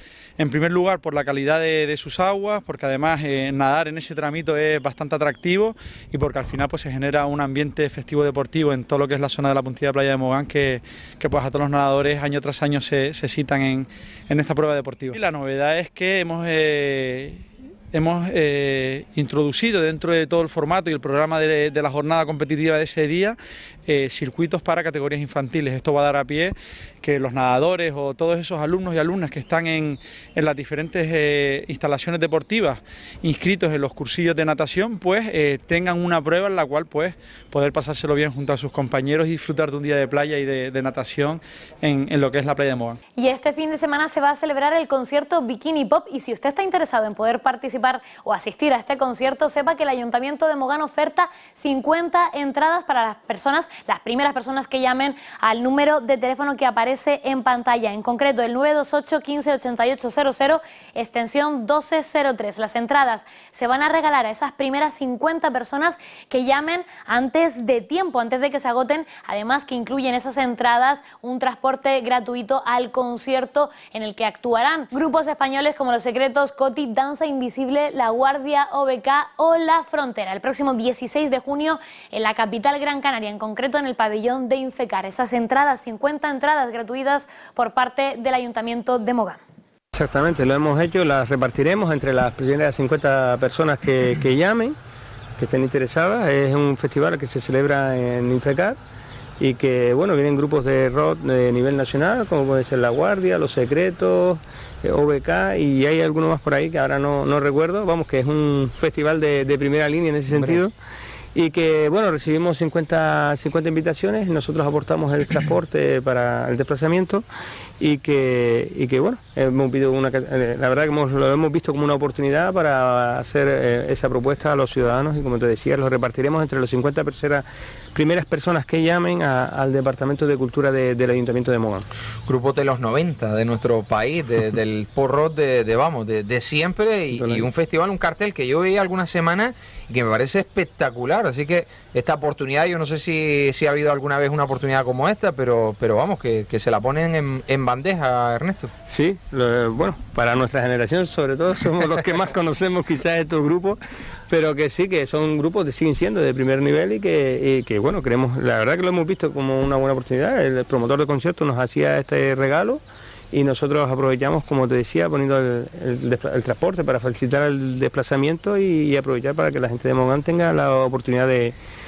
En primer lugar por la calidad de, sus aguas, porque además eh, nadar en ese tramito es bastante atractivo y porque al final pues se genera un ambiente festivo deportivo en todo lo que es la zona de la puntilla de playa de Mogán que, pues a todos los nadadores año tras año se, citan en, esta prueba deportiva. Y la novedad es que hemos eh, hemos introducido dentro de todo el formato y el programa de, la jornada competitiva de ese día eh, circuitos para categorías infantiles. Esto va a dar a pie que los nadadores o todos esos alumnos y alumnas que están en, las diferentes eh, instalaciones deportivas inscritos en los cursillos de natación, pues eh, tengan una prueba en la cual pues poder pasárselo bien junto a sus compañeros y disfrutar de un día de playa y de, natación en, lo que es la playa de Mogán. Y este fin de semana se va a celebrar el concierto Bikini Pop y si usted está interesado en poder participar o asistir a este concierto, sepa que el Ayuntamiento de Mogán oferta 50 entradas para las personas las primeras personas que llamen al número de teléfono que aparece en pantalla, en concreto el 928 15 8800, extensión 1203. Las entradas se van a regalar a esas primeras 50 personas que llamen antes de tiempo, antes de que se agoten, además que incluyen esas entradas un transporte gratuito al concierto en el que actuarán grupos españoles como Los Secretos, Coti, Danza Invisible, La Guardia, OBK o La Frontera. El próximo 16 de junio en la capital Gran Canaria, en concreto en el pabellón de Infecar. Esas entradas, 50 entradas gratuitas por parte del Ayuntamiento de Mogán. Exactamente, lo hemos hecho, las repartiremos entre las primeras 50 personas que, llamen, que estén interesadas. Es un festival que se celebra en Infecar y que, bueno, vienen grupos de rock de nivel nacional, como puede ser La Guardia, Los Secretos, OBK y hay algunos más por ahí que ahora no, recuerdo. Vamos, que es un festival de, primera línea en ese sentido. Y que bueno recibimos 50, 50 invitaciones, nosotros aportamos el transporte para el desplazamiento. Y que, y que bueno, hemos pedido una, eh, la verdad que lo hemos visto como una oportunidad para hacer eh, esa propuesta a los ciudadanos. Y como te decía, lo repartiremos entre los 50 primeras personas que llamen al Departamento de Cultura del Ayuntamiento de Mogán. Grupo de los 90 de nuestro país, del porro de, de, vamos, de, siempre y, y, un festival, un cartel que yo veía algunas semanas y que me parece espectacular. Así que esta oportunidad, yo no sé si, si ha habido alguna vez una oportunidad como esta, pero, pero vamos, que, se la ponen en, en, bandeja, Ernesto. Sí, bueno, para nuestra generación sobre todo somos los que más conocemos quizás estos grupos, pero que sí, que son grupos que siguen siendo de primer nivel y que, y que, bueno, creemos, la verdad que lo hemos visto como una buena oportunidad. El promotor de concierto nos hacía este regalo y nosotros aprovechamos, como te decía, poniendo el, transporte para facilitar el desplazamiento y, aprovechar para que la gente de Mogán tenga la oportunidad de,